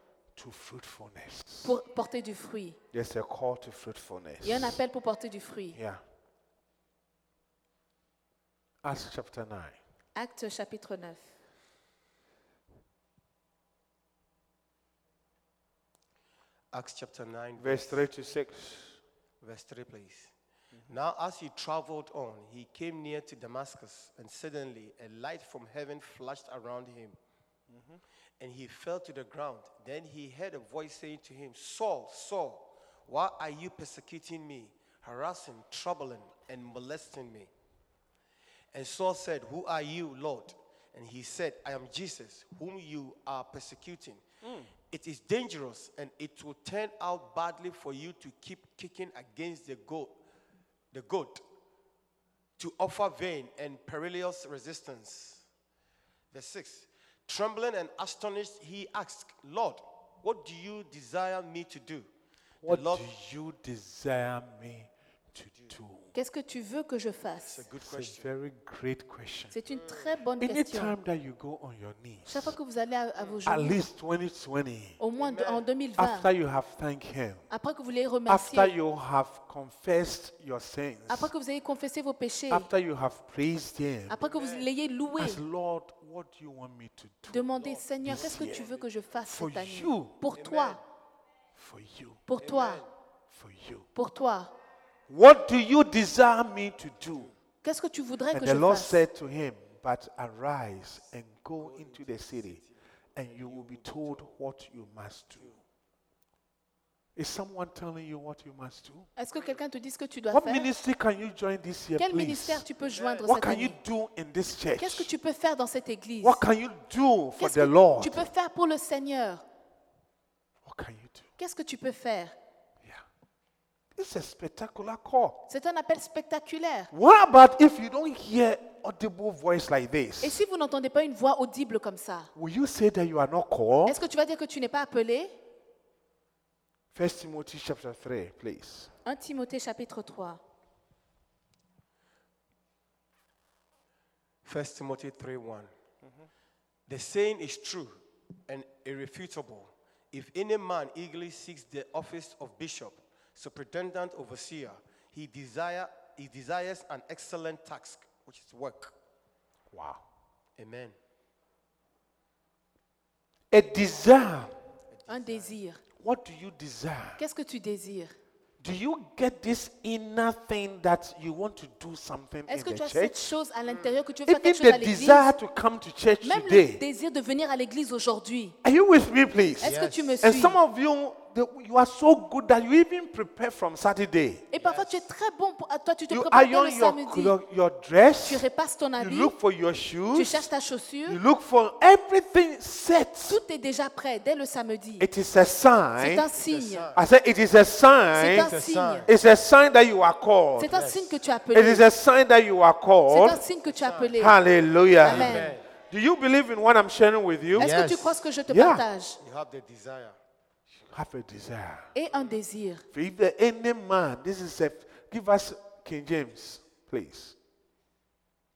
to fruitfulness. pour porter du fruit. There's a call to fruitfulness. Il y a un appel pour porter du fruit. Yeah. Acts chapter 9. Acte chapitre 9. Acts chapter 9, Verse 3 to 6. Verse 3, please. Now, as he traveled on, he came near to Damascus, and suddenly a light from heaven flashed around him. And he fell to the ground. Then he heard a voice saying to him, Saul, Saul, why are you persecuting me? harassing, troubling, and molesting me. And Saul said, Who are you, Lord? And he said, I am Jesus, whom you are persecuting. Hmm. It is dangerous, and it will turn out badly for you to keep kicking against the goat, the goat, to offer vain and perilous resistance. Verse 6 Trembling and astonished, he asked, Lord, what do you desire me to do? The What Lord- do you desire me to do? Qu'est-ce que tu veux que je fasse Good It's a question. very great question. C'est une très bonne question. Anytime that you go on your knees, Chaque fois que vous allez à, à vos at genoux, least 2020, au moins de- en 2020, after you have thanked Him, après que vous l'ayez after remercié, you have confessed your sins, après que vous ayez confessé vos péchés, after you have praised Him, après que vous l'ayez loué, ask Lord, what do you want me to do demandez Seigneur, qu'est-ce que tu veux que je fasse For cette année you. Pour toi, for you? pour toi, For you. pour toi. What do you desire me to do? Qu'est-ce que tu voudrais que And je the Lord fasse said to him, But arise and go into the city, and you will be told what you must do. Is someone telling you what you must do? Est-ce que quelqu'un te dit ce que tu dois What faire ministry can you join this year, Quel please? ministère tu peux joindre What cette can you année do in this church? Qu'est-ce que tu peux faire dans cette église What can you do for Qu'est-ce the que Lord? tu peux faire pour le Seigneur What can you do? Qu'est-ce que tu peux faire Yeah. It's a spectacular call. C'est un appel spectaculaire. What about if you don't hear audible voice like Et this? si vous n'entendez pas une voix audible comme ça, Will you say that you are not called? est-ce que tu vas dire que tu n'es pas appelé First Timothy chapter 3, please. 1 Timothée chapitre 3. First Timothy 3 1. The saying is true and irrefutable. If any man eagerly seeks the office of bishop, superintendent, overseer, he, desire, he desires an excellent task, which is work. Wow. Amen. A desire. Un désir. What do you desire? Qu'est-ce que tu désires Do you get this inner thing that you want to do something in Est-ce que tu the as cette church? chose à l'intérieur que tu veux faire Even quelque chose à the l'église desire to come to church Même le today. désir de venir à l'église aujourd'hui. Are you with me, please? Est-ce que tu me And suis some of you, the- you are so good that you even prepare from Saturday. Et parfois tu es très bon. Pour... ah, Toi tu te You prépares dès le iron your, samedi. clo- your Tu dress, repasses ton you habit. look for your Tu shoes, cherches ta you chaussure. look for everything set. Tout est déjà prêt dès le samedi. It is a sign. C'est un signe. I said it is a C'est sign. un signe. It's a sign that you are called. C'est un signe que tu as It appelé. is a sign that you are C'est called. un signe que tu as appelé. Hallelujah. Amen. Do you believe in what I'm sharing with you? Est-ce que Yes. tu crois ce que je te Yeah. partage You have the desire. Have a desire. Et un désir. If there any man, this is a give us King James, please.